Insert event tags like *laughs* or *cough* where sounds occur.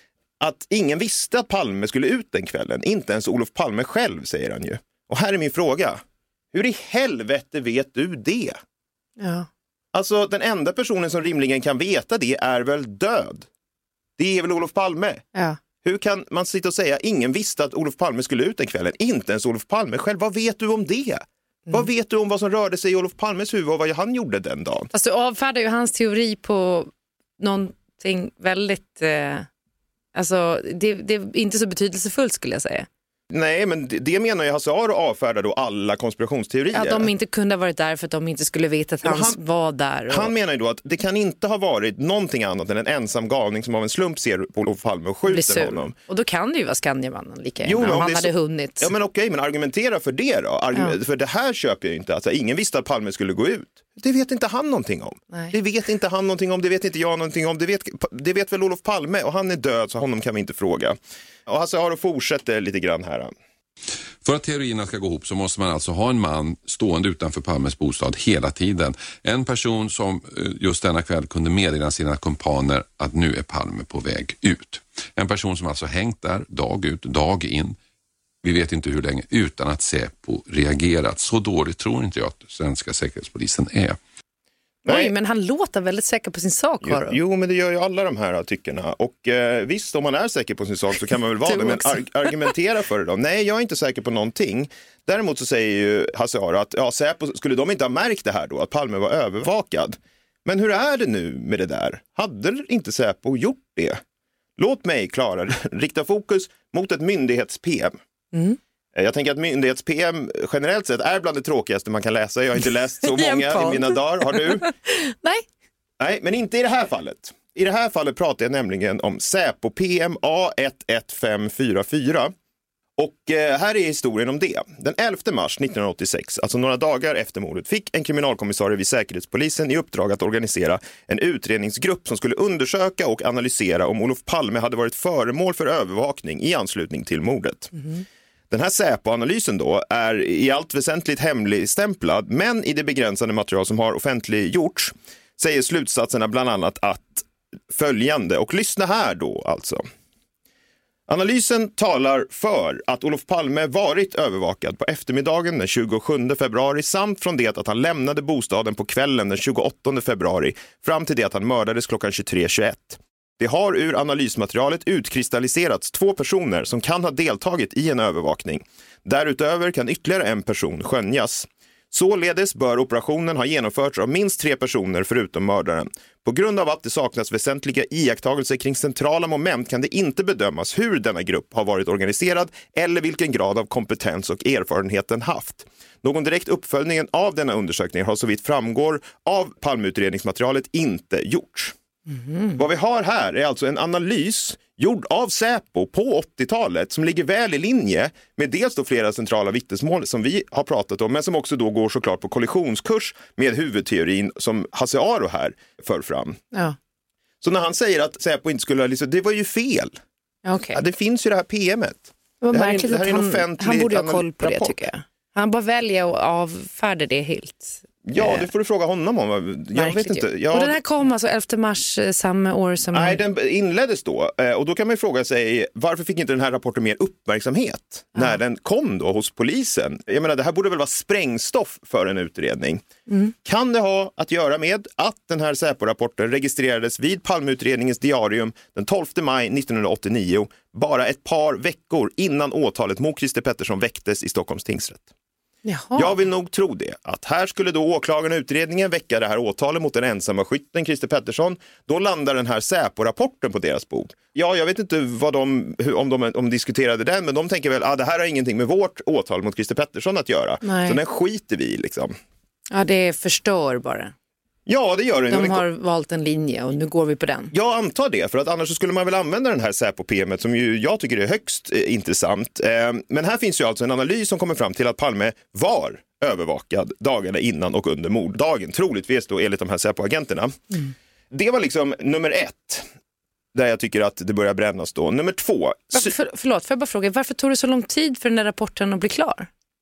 Att ingen visste att Palme skulle ut den kvällen, inte ens Olof Palme själv, säger han ju. Och här är min fråga. Hur i helvete vet du det? Ja. Alltså den enda personen som rimligen kan veta det är väl död. Det är väl Olof Palme. Ja. Hur kan man sitta och säga ingen visste att Olof Palme skulle ut den kvällen? Inte ens Olof Palme själv. Vad vet du om det? Vad vet du om vad som rörde sig i Olof Palmes huvud och vad han gjorde den dagen? Fast du avfärdar ju hans teori på någonting väldigt... Eh, alltså, det, det är inte så betydelsefullt skulle jag säga. Nej, men det, det menar ju Hasse Aro avfärdar då alla konspirationsteorier. Att de inte kunde ha varit där för att de inte skulle veta att han, han- var där. Och... Han menar ju då att det kan inte ha varit någonting annat än en ensam galning som av en slump ser på Olof Palme och skjuter sur. honom. Och då kan det ju vara Skandiamannen lika Jo, gärna men om om han hade så- hunnit. Ja men okej, men argumentera för det då. Argu- Ja. För det här köper jag ju inte. Alltså, ingen visste att Palme skulle gå ut. Det vet inte han någonting om. Nej. Det vet inte han någonting om, det vet inte jag någonting om. Det vet, det vet väl Olof Palme och han är död så honom kan vi inte fråga. Och Hasse Aro fortsätter lite grann här. För att teorierna ska gå ihop så måste man alltså ha en man stående utanför Palmes bostad hela tiden. En person som eh, just denna kväll kunde meddela sina kumpaner att nu är Palme på väg ut. En person som alltså hängt där dag ut, dag in. Vi vet inte hur länge utan att Säpo reagerat. Så dåligt tror inte jag att svenska säkerhetspolisen är. Oj, men han låter väldigt säker på sin sak. Jo, jo, men det gör ju alla de här tyckerna. Och eh, visst, om man är säker på sin sak så kan man väl vara *laughs* det, men också. ar- argumentera för det då. Nej, jag är inte säker på någonting. Däremot så säger ju Hasse Aro att ja, Säpo, skulle de inte ha märkt det här då, att Palme var övervakad? Men hur är det nu med det där? Hade inte Säpo gjort det? Låt mig, Klara, rikta fokus mot ett myndighets-PM. Mm. Eh, Jag tänker att myndighets-PM generellt sett är bland det tråkigaste man kan läsa. Jag har inte läst så *laughs* många i mina dagar. Har du? *laughs* Nej, Nej, men inte i det här fallet. I det här fallet pratar jag nämligen om Säpo PM A11544. Och eh, här är historien om det. Den 11 mars 1986, alltså några dagar efter mordet, fick en kriminalkommissarie vid Säkerhetspolisen i uppdrag att organisera en utredningsgrupp som skulle undersöka och analysera om Olof Palme hade varit föremål för övervakning i anslutning till mordet. Den här Säpo-analysen då är i allt väsentligt hemligstämplad, men i det begränsade material som har offentliggjorts säger slutsatserna bland annat att följande, och lyssna här då alltså. Analysen talar för att Olof Palme varit övervakad på eftermiddagen den 27 februari samt från det att han lämnade bostaden på kvällen den 28 februari fram till det att han mördades klockan 23.21. Det har ur analysmaterialet utkristalliserats två personer som kan ha deltagit i en övervakning. Därutöver kan ytterligare en person skönjas. Således bör operationen ha genomförts av minst tre personer förutom mördaren. På grund av att det saknas väsentliga iakttagelser kring centrala moment kan det inte bedömas hur denna grupp har varit organiserad eller vilken grad av kompetens och erfarenhet den haft. Någon direkt uppföljning av denna undersökning har så vitt framgår av Palmeutredningsmaterialet inte gjorts. Vad vi har här är alltså en analys gjord av Säpo på 80-talet som ligger väl i linje med dels då flera centrala vittnesmål som vi har pratat om, men som också då går såklart på kollisionskurs med huvudteorin som Hasse Aro här för fram. ja. Så när han säger att Säpo inte skulle ha liksom, det var ju fel. Okej. Ja, det finns ju det här PMet. Det Det här är- det här är en han, offentlig han borde ha koll på det rapport. tycker jag. Han bara väljer att avfärda det helt. Ja, det får du fråga honom om. Jag vet inte. ju. Ja, Och den här kom alltså 11 mars eh, samma år som... Nej, den inleddes då eh, och då kan man ju fråga sig varför fick inte den här rapporten mer uppmärksamhet när den kom då hos polisen? Jag menar, det här borde väl vara sprängstoff för en utredning. Kan det ha att göra med att den här Säpo-rapporten registrerades vid Palmeutredningens diarium den 12 maj 1989, bara ett par veckor innan åtalet mot Christer Pettersson väcktes i Stockholms tingsrätt? Jaha. Jag vill nog tro det. Att här skulle då åklagaren och utredningen väcka det här åtalet mot den ensamma skytten Christer Pettersson. Då landar den här Säpo-rapporten på deras bord. Ja, jag vet inte vad de, om, de, om de diskuterade den, men de tänker väl att ah, det här har ingenting med vårt åtal mot Christer Pettersson att göra. Nej. Så den skiter vi i liksom. Ja, det förstör bara. Ja, det gör den. De har valt en linje och nu går vi på den. Jag antar det, för att annars skulle man väl använda den här Säpo-PMet som ju jag tycker är högst eh, intressant. Eh, men här finns ju alltså en analys som kommer fram till att Palme var övervakad dagarna innan och under morddagen, troligtvis då enligt de här Säpo-agenterna. Det var liksom nummer ett, där jag tycker att det börjar brännas då. Nummer två, Varför, för, förlåt, får jag bara fråga, varför tog det så lång tid för den där rapporten att bli klar?